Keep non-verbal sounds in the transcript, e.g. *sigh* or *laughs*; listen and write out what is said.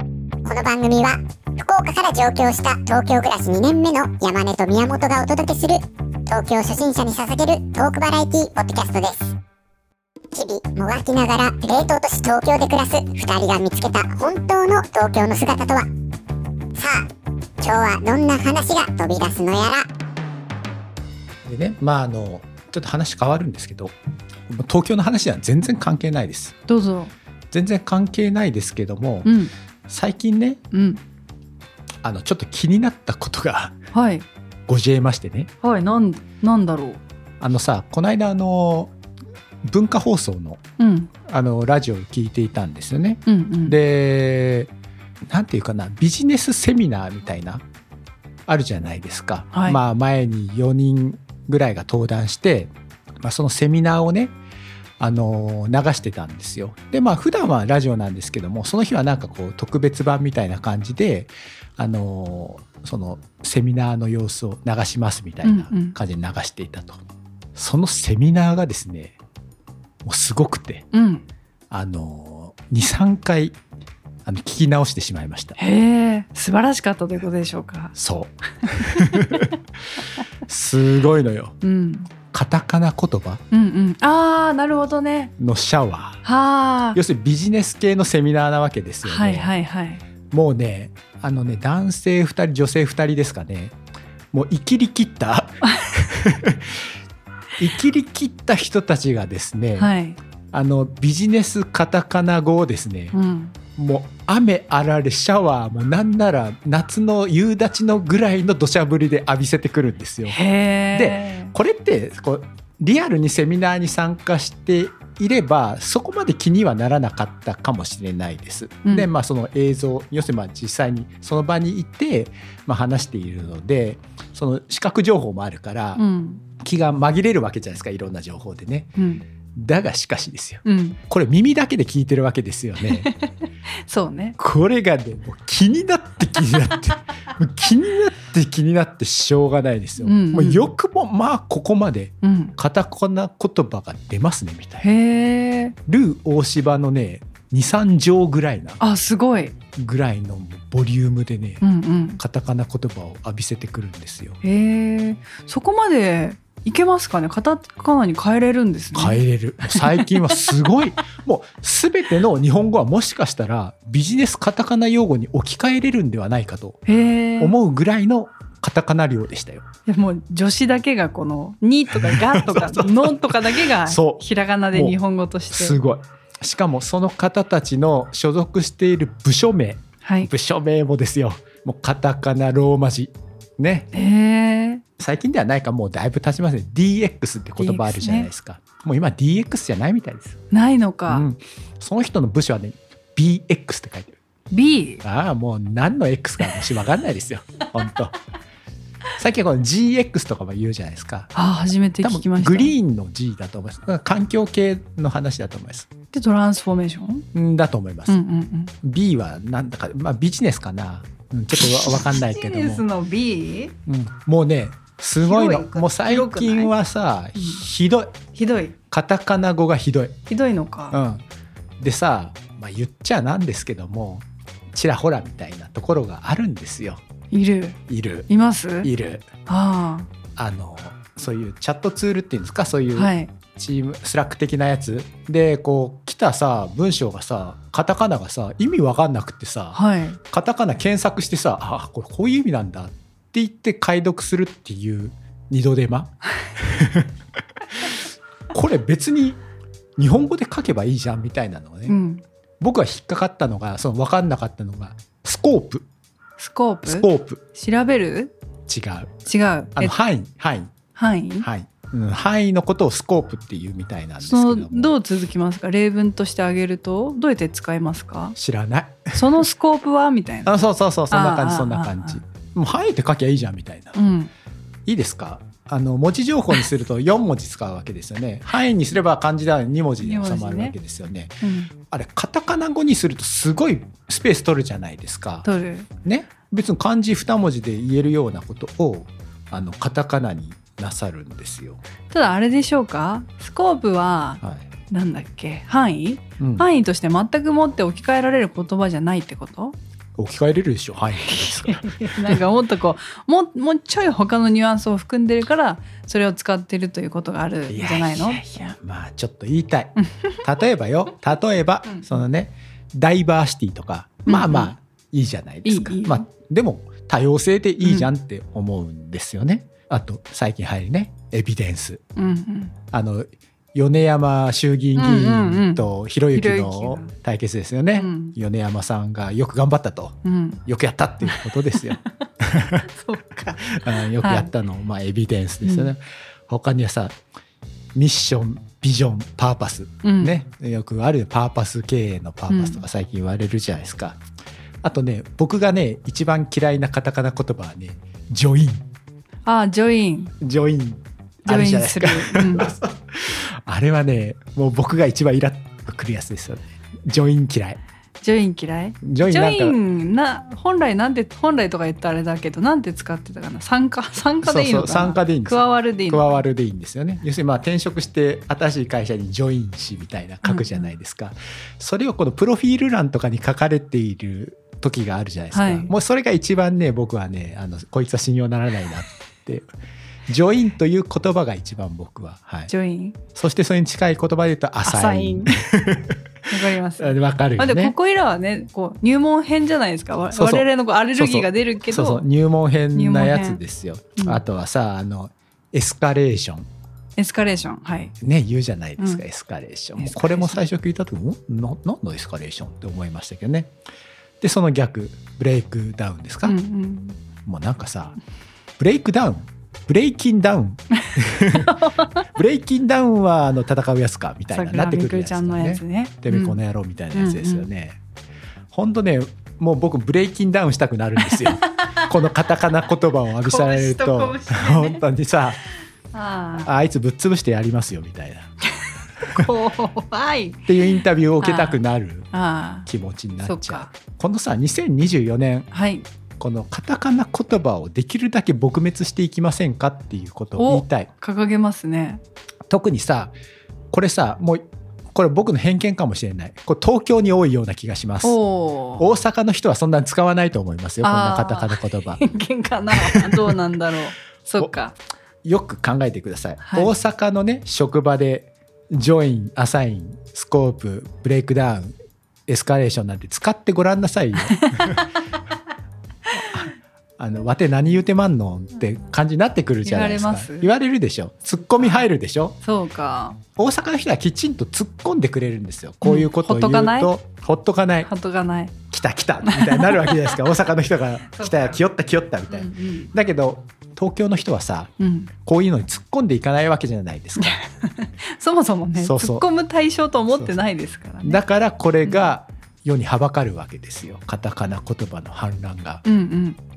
の番組は福岡から上京した東京暮らし2年目の山根と宮本がお届けする東京初心者に捧げるトークバラエティポッドキャストです日々もがきながら冷凍都市東京で暮らす2人が見つけた本当の東京の姿とはさあ今日はどんな話が飛び出すのやらでね、まああのちょっと話変わるんですけど、東京の話には全然関係ないです。どうぞ。全然関係ないですけども、うん。最近ね、うん。あのちょっと気になったことが *laughs* はい。ごじえましてね、はい。なん、なんだろう。あのさ、この間あの文化放送のうん。あのラジオを聞いていたんですよね。うん。うん。、で、なんていうかな、ビジネスセミナーみたいなあるじゃないですか。はいまあ前に4人ぐらいが登壇して、まあ、そのセミナーをね。あの流してたんですよでまあ普段はラジオなんですけどもその日はなんかこう特別版みたいな感じであのそのセミナーの様子を流しますみたいなうんうん感じで流していたと、そのセミナーがですねもうすごくてうん。あの23回あの聞き直してしまいましたへえ、素晴らしかったということでしょうか。 *laughs* そうすごいのようん。カタカナ言葉うん。うん。ああ、なるほどね。のシャワーはあ要。するにビジネス系のセミナーなわけですよね、はい。はい。はい。もうねあのね男性2人女性2人ですかねもう生きり切った *laughs* 生きり切った人たちがですね、はい。あのビジネスカタカナ語をですね、うん。もう雨あられシャワーもなんなら夏の夕立のぐらいの土砂降りで浴びせてくるんですよ。へえ。これってこうリアルにセミナーに参加していればそこまで気にはならなかったかもしれないです。うんでまあその映像要するにまあ実際にその場にいて、まあ、話しているのでその視覚情報もあるからうん。気が紛れるわけじゃないですかいろんな情報でね。うん。だがしかしですようん。これ耳だけで聞いてるわけですよね。そうね。これがねもう気になって気になってもう気になって気になってしょうがないですよ。うんうんもうよくもまあここまでうん。カタカナ言葉が出ますねみたいな。へえ。ルー大芝のね23畳ぐらいなあ、すごい。ぐらいのボリュームでね、うん。うん。カタカナ言葉を浴びせてくるんですよ。へえ。そこまで。いけますかね。カタカナに変えれるんですね。変えれる最近はすごい *laughs* もう全ての日本語はもしかしたらビジネスカタカナ用語に置き換えれるんではないかとへえ。思うぐらいのカタカナ量でしたよ。いやもう女子だけがこの「に」とか「が」とか「の」とかだけ *laughs* がそうひらがなで日本語としすて、ごい。しかもその方たちの所属している部署名、はい、部署名もですよ。もうカタカナローマ字。ね。えー、最近ではないか、もうだいぶ経ちますね。DX って言葉あるじゃないですか。もう今 DX じゃないみたいです。ないのうか、ん。その人の部署はね、BX って書いてる。 B ああ、もう何の X か私わかんない *laughs* ですよ。本当。最近はこの GX とかも言うじゃないですか。あ初めて多聞きま分したグリーンの G だと思います。環境系の話だと思います。でトランスフォーメーションうんだと思いますうんう。ん B はなんだか、まあ、ビジネスかな、うん、ちょっとわわかんうなんいけどビジネスも、の B うん、もうねすごいの広いかもう最近はさ広くないうんひどいひどいカタカナ語がひどい、ひどいのうか、ん、でさ、まあ、言っちゃなんですけどもちらほらみたいなところがあるんですよいるいるいますいるああのそういうチャットツールっていうんですかそういあうはいチーム、スラック的なやつでこう来たさ文章がさカタカナがさ意味わかんなくってさ、はいカタカナ検索してさあこれこういう意味なんだって言って解読するっていう二度手間 *laughs* これ別に日本語で書けばいいじゃんみたいなのがね、うん僕は引っかかったのがその分かんなかったのがスコープスコープスコープ調べる違う違うあえの範囲範範囲囲範囲、うん、範囲のことをスコープっていうみたいなんですけそどものどう続きますか例文としてあげるとどうやって使いますか知らないそのスコープはみたいな。あそうそうそうそんな感じあーそんな感じあーもう範囲って書きゃいいじゃんみたいなうん。いいですかあの文字情報にすると4文字使うわけですよね範囲にすれば漢字では2文字で収まるわけですよねうん、あれカタカナ語にするとすごいスペース取るじゃないですか取る。ね別に漢字2文字で言えるようなことをあのカタカナになさるんですよ、ただあれでしょうかスコープははなんだっけ範囲いうん範囲として全く持って置き換えられる言葉じゃないってこと置き換えれるでしょはいですからなんかもっとこうもうもうちょい他のニュアンスを含んでるからそれを使ってるということがあるんじゃないのやいやまあちょっと言いたい例えばよ例えば、 *laughs* うんそのねダイバーシティとかうんまあまあいいじゃないですか、いいいいまあ、でも多様性でいいじゃんって思うんですよね、あと最近入るねエビデンスうんうんあの米山衆議院議うんうんう員んとひろゆきひろゆきのの対決ですよね、うん米山さんがよく頑張ったとうんよくやったっていうことです *laughs* よそうかうんよくやったの、まあエビデンスですよね、う他にはさミッションビジョンパーパスうんね、よくあるパーパス経営のパーパスとか最近言われるじゃないですか、あとね僕がね一番嫌いなカタカナ言葉はね「ジョイン」ああジョイン「ジョイン」ジあョれイじゃンないですするか *laughs* うんあれはねもう僕が一番イラッとくるやつですよねジョイン嫌いジョイン嫌いジョインジなョんイかンな本来なんて本来とか言ったらあれだけどなんて使ってたかな参加参加でいいのかなそうそう参加でいいんですよ加わるでいい加のわるでいいんですよね要するにまあ転職して新しい会社にジョインしみたいな書くじゃないですか、それをこのプロフィール欄とかに書かれている時があるじゃないですか、はいもうそれが一番ね僕はねあのこいつは信用ならないなってジョインという言葉が一番僕は、はい、ジョインそしてそれに近い言葉で言うとアサインわかりますわかるまよあ、でもこねこいらはねこう入門編じゃないですかわそうそう我々のこうアレルギーが出るけそうそうど入門編なやつですよ、入門編うんあとはさあのエスカレーションエスカレーションはいね言うじゃないですか、うんエスカレーションエもうスカレーションこれも最初聞いた時んな何のエスカレーションって思いましたけどねでその逆ブレイクダウンですか、うんうん、もうなんかさブレイクダウンブレイキンダウ *laughs* ンブレイキンダウンはあの戦うやつかみたいなな桜ってみくるくるやつちだゃんのやねつねてめえこのうん野郎みたいなやつですよね、ほんとねもう僕ブレイキンダウンしたくなるん *laughs* ですよこのカタカナ言葉を浴びされると拳と拳でね本当にさああいつぶっ潰してやりますよみたいなあ怖いっていうインタビューを受けたくなるあ気持ちにあなそっうちゃかうこのさ2024年はいこのカタカナ言葉をできるだけ撲滅していきませんかっていうことを言いたい掲げますね特にさこれさもうこれ僕の偏見かもしれないこれ東京に多いような気がします大おお阪の人はそんなに使わないと思いますよこんなあカータカナ言葉偏見か *laughs* などうなんだろうそっかよく考えてください、はい大阪のね職場でジョインアサインスコープブレイクダウンエスカレーションなんて使ってごらんなさ *laughs* いよあのわて何言うてまんのんって感じになってくるじゃないですか言われまするでしょツッコミ入るでしょそうか大阪の人はきちんと突っ込んでくれるんですよこういうことを言うと、うんほっとかないほっとかないハートがない、来た来たみたいになるわけじゃないですか大阪の人が来たよ来よった来よったみうたいな、んだけど東京の人はさうんうん、こういうのに突っ込んでいかないわけじゃないです *laughs* か。そもそもねそうそう突っ込む対象と思ってないですからねだからこれが世にはばかるわけですよ。カタカナ言葉の反乱が。うん